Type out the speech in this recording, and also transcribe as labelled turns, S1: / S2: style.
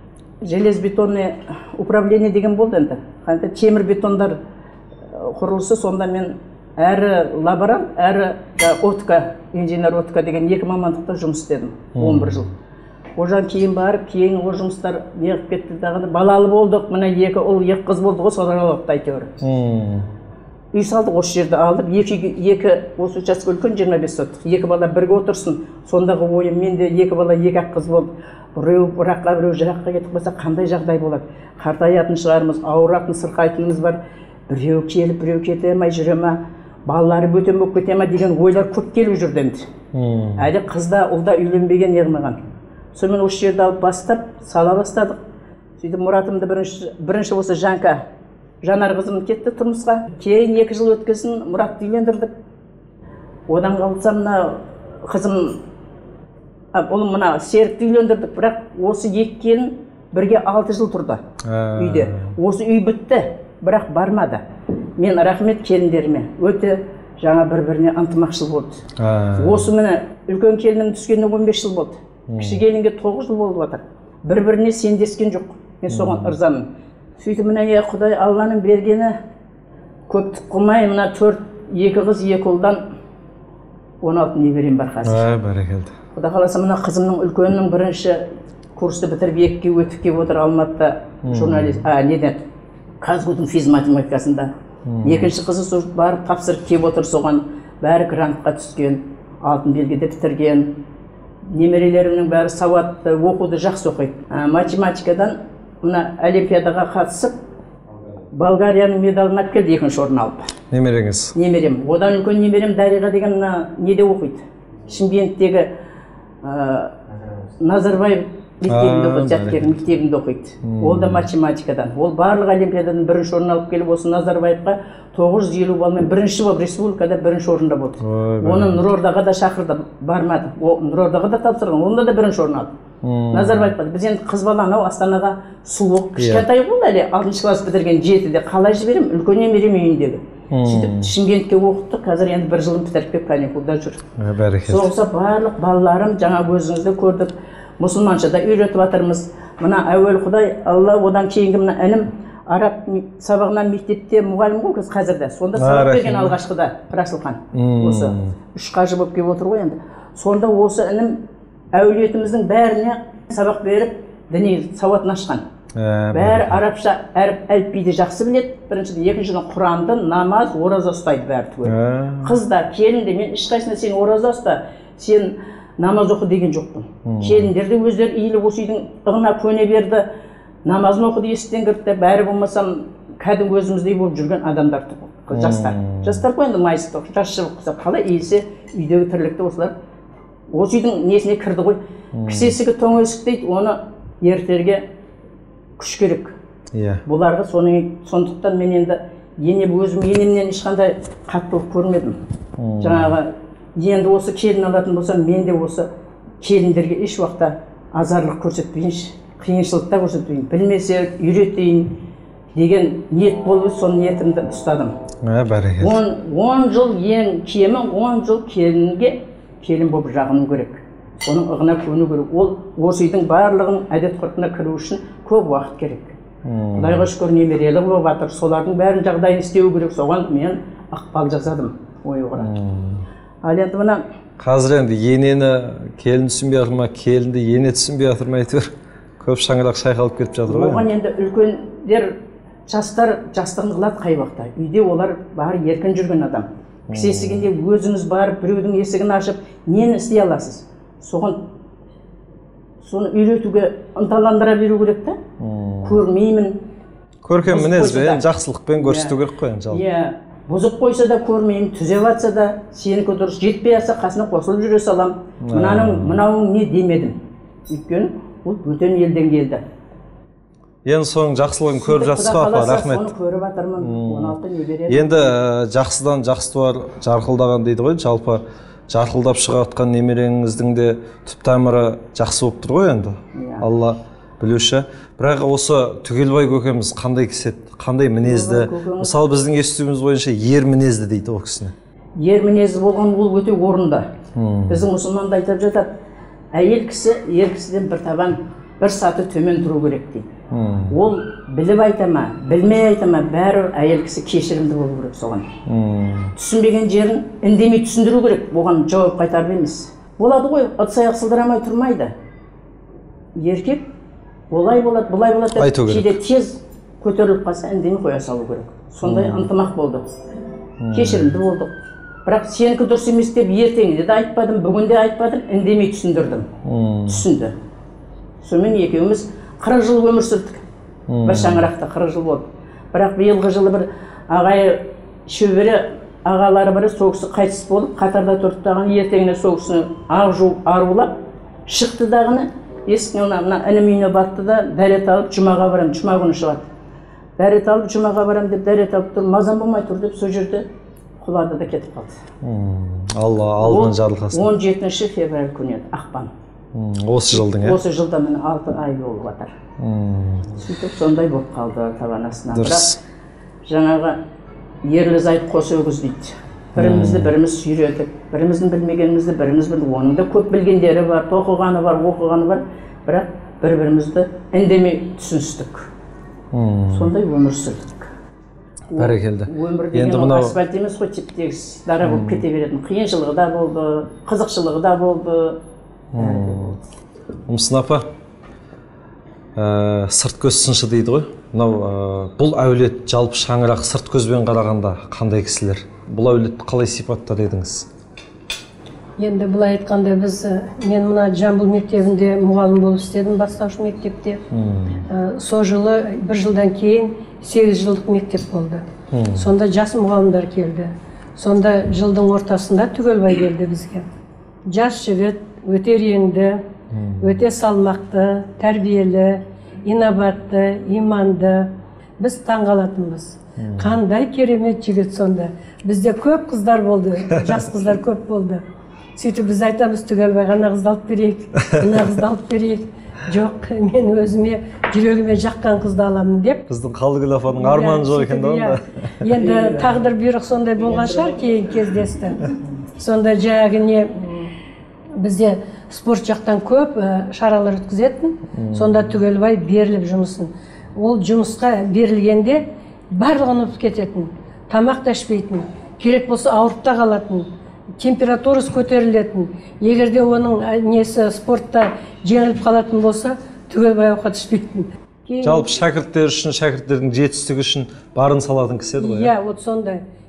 S1: железобетонный управление деген болды енді. Қандай темір бетондар құрылысы сонда мен әрі лаборант әрі отка инженер отка деген екі мамандықта жұмыс істедім 11 жыл. Одан кейін барып кейін ол жұмыстар неғып кетті дағы балалы болдық. Мына екі ұл екі қыз болды ғой сол аралықта әйтеуір. Үй салдық осы жерді алып екі үйге екі осы участок үлкен 25 соттық. Екі бала бірге отырсын. Сондағы ойым менде екі бала екі ақ қыз болды біреу біраққа біреу жыраққа кетіп қалса қандай жағдай болады? Қартаятын шығармыз ауыратын сырқайтынымыз бар. Біреу келіп біреу кете ма жүре ма? Балалары бөтен болып кете ма деген ойлар көп келіп жүрді енді әлі қыз да ұл да үйленбеген неғылмаған? Сонымен осы жерді алып бастап сала бастадық. Сөйтіп мұратымды бірінші бірінші осы жанка жанар қызым кетті тұрмысқа. Кейін екі жыл өткесін мұратты үйлендірдік. Одан қалса мына қызым ұлым мына серікті үйлендірдік. Бірақ осы екі келін бірге алты жыл тұрды үйде. Осы үй бітті. Бірақ бармады. Мен рахмет келіндеріме. Өте жаңа бір біріне ынтымақшыл болды осы міне үлкен келінім түскеніне 15 жыл болды. Кіші келінге 9 жыл болып жатыр. Бір біріне сендескен жоқ. Мен соған ырзамын. Сөйтіп міне е құдай алланың бергені көптік қылмай мына төрт екі қыз екі ұлдан он алты немерем бар қазір
S2: бәрекелді.
S1: Құдай қаласа мына қызымның үлкенінің бірінші курсты бітіріп екіге өтіп келіп отыр алматыда журналист а неден казгудың физматематикасында. Екінші қызы сол барып тапсырып келіп отыр соған. Бәрі грантқа түскен алтын белгіде бітірген. Немерелерімнің бәрі сауатты оқуды жақсы оқиды. А, математикадан мына олимпиадаға қатысып болгарияның медалын алып келді екінші орын алып.
S2: Немереңіз?
S1: Немерем. Одан үлкен немерем дариға деген мына неде оқиды? Шымкенттегі ә, назарбаев мектебінде оқиды мектебінде оқиды ол да математикадан. Ол барлық олимпиададан бірінші орын алып келіп осы назарбаевқа тоғыз жүз елу балмен бірінші болып республикада бірінші орында болды. Оны нұрордаға да шақырды бармады. Нұрордаға да тапсырған онда да бірінші орын алды. Назарбаевқа біз енді қыз бала анау астанаға суық кішкентай ғой әлі. Алтыншы класс бітірген жетіде қалай жіберемін үлкен немерем үйіндегі. Сөйтіп шымкентке оқытты қазір енді бір жылын бітіріп келіп каникулда жүр.
S2: Бәрекелді.
S1: Соғыса барлық балаларым жаңа өзіңізді көрдік. Мұсылманша да үйретіп жатырмыз мына әуел құдай алла одан кейінгі мына інім араб сабағынан мектепте мұғалім ғой қазір- қазір де. Сонда сабақ берген алғашқыда расылхан. Осы үш қажы болып келіп отыр ғой енді. Сонда осы інім әулетіміздің бәріне сабақ беріп діни сауатын ашқан.
S2: Ә,
S1: бәрі арабша әріп әліпбиді жақсы біледі. Біріншіден екіншіден құранды намаз ораза ұстайды бәрі түгел.
S2: Ә,
S1: қыз да келін де мен ешқайсысына сен ораза ұста сен намаз оқы деген жоқпын. Келіндер де өздері иіліп осы үйдің ығына көне берді намазын оқыды есіктен кірді бәрі болмасам кәдімгі өзіміздей болып жүрген адамдар жастар. Жастар ғой енді майысып жас жігіт болса қалай иілсе үйдегі тірлікті осылар. Осы үйдің несіне кірді ғой. Кісі есігі тоң есік дейді оны ертерге күш керек.
S2: Иә.
S1: Бұларға соның сондықтан мен енді ене өзім енемнен ешқандай қаттылық көрмедім. Жаңағы енді осы келін алатын болсам мен де осы келіндерге еш уақытта азарлық көрсетпейінші қиыншылық та көрсетпейін. Білмесе үйретейін деген ниет болып сол ниетімді ұстадым.
S2: Ә, бәрекелді.
S1: Он, он жыл ең кемі он жыл келінге келін болып жағыну керек. Соның ығына көну керек. Ол осы үйдің барлығын әдет ғұрпына кіру үшін көп уақыт керек. Құдайға шүкір немерелі болып жатыр солардың бәрін жағдайын істеу керек. Соған мен ықпал жасадым. Ой ал енді мына
S2: қазір енді енені келін түсінбей жатыр ма келінді ене түсінбей жатыр ма әйтеуір. Көп шаңырақ шайқалып кетіп жатыр ғой
S1: оған енді. үлкендер жастар жастығын қылады қай уақытта. Үйде олар бары еркін жүрген адам. Кісі өзіңіз барып біреудің есігін ашып нені істей аласыз? Соған соны үйретуге ынталандыра беру керек та? Көрмеймін.
S2: Көркем мінезбен жақсылықпен көрсету
S1: Иә.
S2: керек қой енді жалпы.
S1: Иә. Бұзық қойса да көрмеймін түзеп жатса да сенікі дұрыс жетпей жатса қасына қосылып жүре саламын мынаның мынауың не демедім. Өйткені ол бөтен елден келді.
S2: Енді соның жақсылығын көріп жатсыз ғой апа? рахмет.
S1: соны көріп жатырмын он алты немере
S2: енді ә, жақсыдан жақсы туар жарқылдаған дейді ғой. Жалпы жарқылдап шығып жатқан немереңіздің де түп тамыры жақсы болып тұр ғой енді.
S1: Иә.
S2: алла білуші. бірақ осы түгелбай көкеміз қандай кісі еді қандай мінезді? Мысалы біздің естуіміз бойынша ер мінезді дейді ол кісіні.
S1: Ер мінезі болған ол өте орынды. Біздің мұсылманда айтып жатады әйел кісі ер кісіден бір табан бір саты төмен тұру керек дейді. Ол біліп айта ма білмей айта ма бәрібір әйел кісі кешірімді болу керек соған. Түсінбеген жерін үндемей түсіндіру керек оған жауап қайтарып емес. Болады ғой ыдыс аяқ сылдырамай тұрмайды. Еркек олай болады былай болады деп
S2: Айту керек.
S1: кейде тез көтеріліп қалса үндемей қоя салу керек. Сондай ынтымақ болды кешірімді болдық. Бірақ сенікі дұрыс емес деп ертеңінде де айтпадым бүгін де айтпадым үндемей түсіндірдім. Түсінді. Сонымен екеуміз қырық жыл өмір сүрдік. Бір шаңырақта қырық жыл болды. Бірақ биылғы жылы бір ағайы шөбере ағалары бірі сол кісі қайтыс болып қатарда тұрды ертеңіне сол кісіні ақ жуып арулап шықты дағыны. Есіктің алдына мына інім үйіне барды да дәрет алып жұмаға барамын жұма күні шығады. Дәрет алып жұмаға барамын деп дәрет алып тұр мазам болмай тұр деп сол жерде құлады да кетіп қалды.
S2: Алла алдынан жарылқасын
S1: он жетінші февраль күні еді ақпан.
S2: Осы жылдың иә
S1: осы жылда міне алты ай болып жатыр сөйтіп сондай болып қалды табан астынан
S2: дұрыс.
S1: Бірақ жаңағы ерлі зайып қос өгіз дейді. Бірімізді біріміз сүйредік біріміздің білмегенімізді біріміз білдік оның да көп білгендері бар тоқығаны бар оқығаны бар бірақ бір бірімізді үндемей түсіністік сондай өмір сүрдік
S2: бәрекелді
S1: өмір
S2: Енді
S1: деген ол
S2: мынау-
S1: асфальт емес қой теп тегіс дара болып кете беретін қиыншылығы да болды қызықшылығы да болды бәрі де болды.
S2: ұмсын апа ә, сырт көз сыншы дейді ғой. Мынау ә, бұл әулет жалпы шаңырақ сырт көзбен қарағанда қандай кісілер? Бұл әулетті қалай сипаттар едіңіз
S3: енді былай айтқанда біз мен мына жамбыл мектебінде мұғалім болып істедім бастауыш мектепте. Э, сол жылы бір жылдан кейін сегіз жылдық мектеп болды. Сонда жас мұғалімдер келді. Сонда жылдың ортасында түгелбай келді бізге. Жас жігіт өте реңді өте салмақты тәрбиелі инабатты иманды біз таңғалатынбыз қандай керемет жігіт сонда. Бізде көп қыздар болды жас қыздар көп болды. Сөйтіп біз айтамыз түгелбай ана қызды алып берейік мына қызды алып берейік жоқ мен өзіме жүрегіме жаққан қызды аламын деп.
S2: Біздің қалдыкүл апаның арманы жоқ екен да
S3: Иә,
S2: онда.
S3: иә. енді тағдыр бұйрық сондай болған шығар кейін кездесті. Сонда жаңағы не бізде спорт жақтан көп ә, шаралар өткізетін. Сонда түгелбай беріліп жұмысын. Ол жұмысқа берілгенде барлығын ұмытып кететін тамақ та ішпейтін керек болса ауырып та қалатын температурасы көтерілетін. Егер де оның ә, несі спортта жеңіліп қалатын болса түгелбай ауқат ішпейтін Кейін-
S2: жалпы шәкірттер үшін шәкірттердің жетістігі үшін барын салатын кісі еді ғой
S3: иә вот сондай.